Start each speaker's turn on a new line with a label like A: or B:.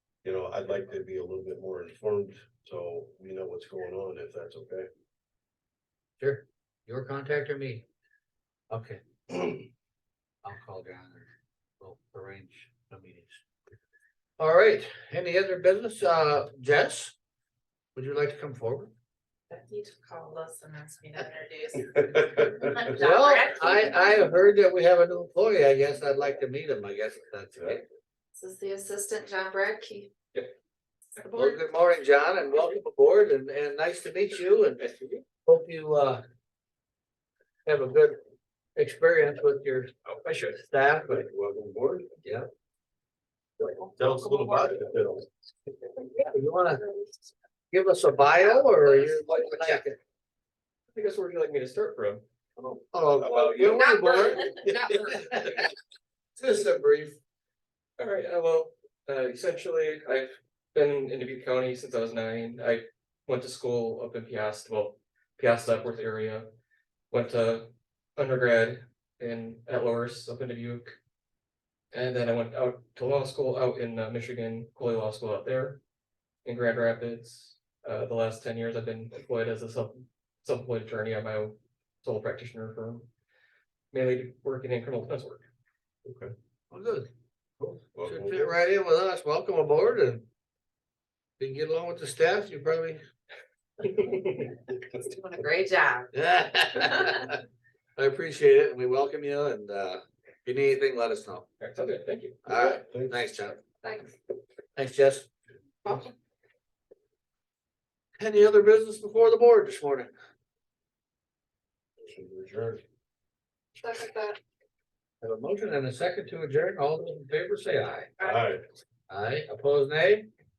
A: you know, I'd like to be a little bit more informed, so we know what's going on, if that's okay.
B: Sure, your contact or me? Okay, I'll call John or we'll arrange the meetings. All right, any other business? Uh, Jess? Would you like to come forward?
C: Becky called us and asked me to introduce.
B: Well,
C: Directly.
B: I, I heard that we have a new employee. I guess I'd like to meet him. I guess that's it.
C: This is the assistant, John Bradkey. Yep.
B: Well, good morning, John, and welcome aboard and, and nice to meet you and hope you, uh, have a good experience with your
A: I should.
B: staff. and-
A: Welcome aboard.
B: Yeah.
A: Tell us a little about it.
B: You wanna give us a bio or you?
D: I guess where would you like me to start from?
B: Oh,
A: About
B: you
A: you.
B: were born.
D: Just a brief. All right, uh, well, uh, essentially, I've been in Dubuque County since I was nine. I went to school up in Piast, well, Piast Upworth area. Went to undergrad in at Loris up in Dubuque. And then I went out to law school out in uh, Michigan, Coley Law School out there in Grand Rapids. Uh, the last ten years I've been employed as a self, self-employed attorney at my own sole practitioner firm. Mainly working in criminal defense work.
B: Well, Good.
A: Welcome
B: Should fit
A: aboard.
B: right in with us. Welcome aboard and if you can get along with the staff, you probably.
C: He's doing a great job.
B: I appreciate it and we welcome you and uh, if you need anything, let us know.
D: Alright, sounds good, thank you.
B: All right,
A: Thanks.
B: thanks, John.
C: Thanks.
B: Thanks, Jess. Any other business before the board this morning?
A: Should we adjourn?
C: Second that.
B: Have a motion and a second to adjourn. All those in favor say aye.
A: All right.
B: Aye, opposed nay?